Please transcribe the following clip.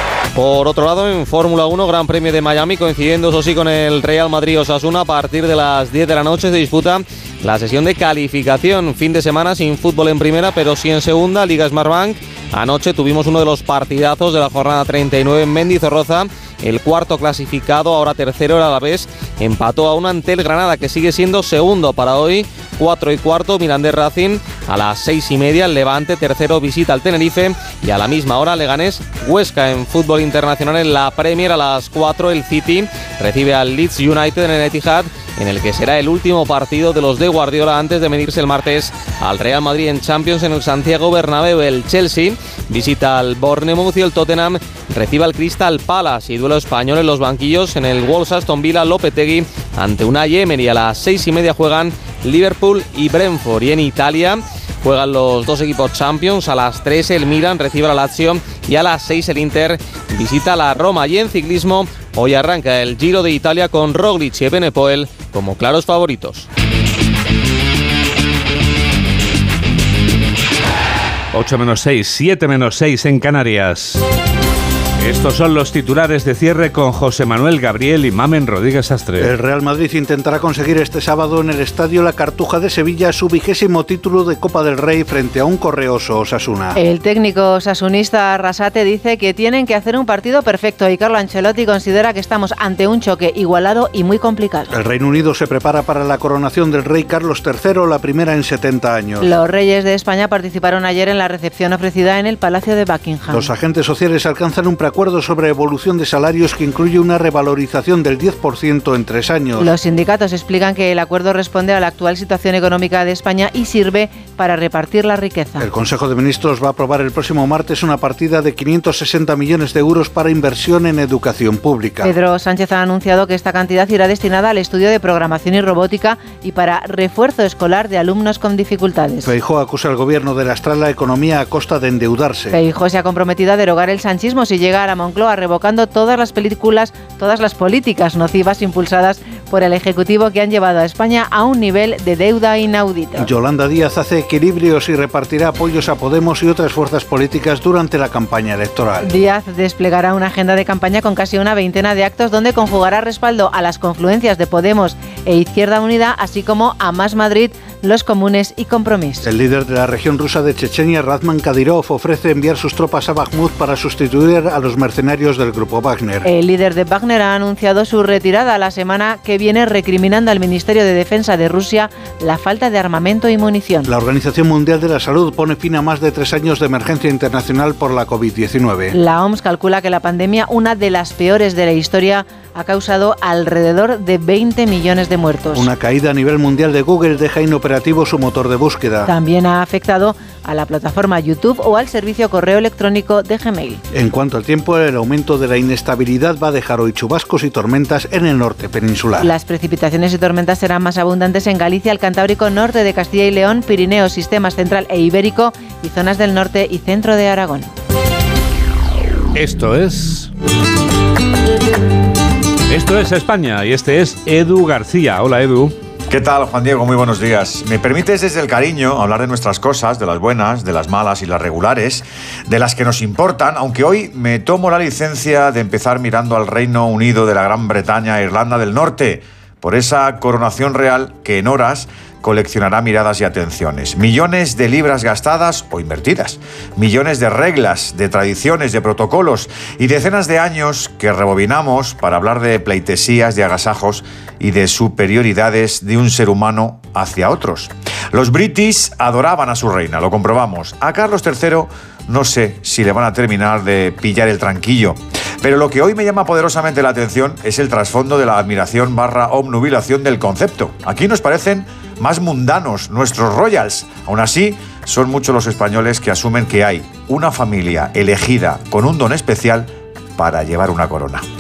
Por otro lado, en Fórmula 1, Gran Premio de Miami, coincidiendo eso sí con el Real Madrid Osasuna, a partir de las 10 de la noche se disputa la sesión de calificación. Fin de semana sin fútbol en primera, pero sí en segunda, Liga Smartbank. Anoche tuvimos uno de los partidazos de la jornada 39 en Mendizorroza. El cuarto clasificado, ahora tercero, era a la vez, empató a un ante el Granada, que sigue siendo segundo para hoy. 4 y cuarto, Mirandés Racing. A las 6 y media, el Levante, tercero, visita al Tenerife. Y a la misma hora, Leganés, Huesca en fútbol internacional en la Premier. A las 4, el City recibe al Leeds United en el Etihad en el que será el último partido de los de Guardiola antes de medirse el martes al Real Madrid en Champions en el Santiago Bernabéu. El Chelsea visita al Bournemouth y el Tottenham recibe al Crystal Palace y duelo español en los banquillos en el Wolves Aston Villa Lopetegui ante una Emery. A las seis y media juegan Liverpool y Brentford y en Italia Juegan los dos equipos Champions. A las 3 el Milan recibe a la Lazio y a las 6 el Inter visita la Roma. Y en ciclismo hoy arranca el Giro de Italia con Roglic y Evenepoel como claros favoritos. 8 menos 6, 7 menos 6 en Canarias. Estos son los titulares de cierre con José Manuel Gabriel y Mamen Rodríguez Astre. El Real Madrid intentará conseguir este sábado en el Estadio La Cartuja de Sevilla su vigésimo título de Copa del Rey frente a un correoso Osasuna. El técnico sasunista Rasate dice que tienen que hacer un partido perfecto y Carlo Ancelotti considera que estamos ante un choque igualado y muy complicado. El Reino Unido se prepara para la coronación del rey Carlos III, la primera en 70 años. Los reyes de España participaron ayer en la recepción ofrecida en el Palacio de Buckingham. Los agentes sociales alcanzan un preacuerdo sobre evolución de salarios que incluye una revalorización del 10% en tres años. Los sindicatos explican que el acuerdo responde a la actual situación económica de España y sirve para repartir la riqueza. El Consejo de Ministros va a aprobar el próximo martes una partida de 560 millones de euros para inversión en educación pública. Pedro Sánchez ha anunciado que esta cantidad irá destinada al estudio de programación y robótica y para refuerzo escolar de alumnos con dificultades. Feijóo acusa al gobierno de lastrar la economía a costa de endeudarse. Feijóo se ha comprometido a derogar el sanchismo si llega a la Moncloa revocando todas las películas, todas las políticas nocivas impulsadas por el Ejecutivo que han llevado a España a un nivel de deuda inaudito. Yolanda Díaz hace equilibrios y repartirá apoyos a Podemos y otras fuerzas políticas durante la campaña electoral. Díaz desplegará una agenda de campaña con casi una veintena de actos donde conjugará respaldo a las confluencias de Podemos e Izquierda Unida, así como a Más Madrid, los comunes y Compromís. El líder de la región rusa de Chechenia, Radman Kadyrov, ofrece enviar sus tropas a Bakhmut para sustituir a los mercenarios del grupo Wagner. El líder de Wagner ha anunciado su retirada la semana que viene, recriminando al Ministerio de Defensa de Rusia la falta de armamento y munición. La Organización Mundial de la Salud pone fin a más de tres años de emergencia internacional por la COVID-19. La OMS calcula que la pandemia, una de las peores de la historia, ha causado alrededor de 20 millones de muertos. Una caída a nivel mundial de Google deja inoperativo su motor de búsqueda. También ha afectado a la plataforma YouTube o al servicio correo electrónico de Gmail. En cuanto al tiempo, el aumento de la inestabilidad va a dejar hoy chubascos y tormentas en el norte peninsular. Las precipitaciones y tormentas serán más abundantes en Galicia, el Cantábrico, norte de Castilla y León, Pirineos, sistemas central e ibérico y zonas del norte y centro de Aragón. Esto es... Esto es España y este es Edu García. Hola Edu. ¿Qué tal, Juan Diego? Muy buenos días. ¿Me permites desde el cariño hablar de nuestras cosas, de las buenas, de las malas y las regulares, de las que nos importan, aunque hoy me tomo la licencia de empezar mirando al Reino Unido de la Gran Bretaña e Irlanda del Norte, por esa coronación real que en horas coleccionará miradas y atenciones. Millones de libras gastadas o invertidas. Millones de reglas, de tradiciones, de protocolos y decenas de años que rebobinamos para hablar de pleitesías, de agasajos y de superioridades de un ser humano hacia otros. Los british adoraban a su reina, lo comprobamos. A Carlos III no sé si le van a terminar de pillar el tranquillo. Pero lo que hoy me llama poderosamente la atención es el trasfondo de la admiración barra obnubilación del concepto. Aquí nos parecen más mundanos nuestros royals. Aún así, son muchos los españoles que asumen que hay una familia elegida con un don especial para llevar una corona.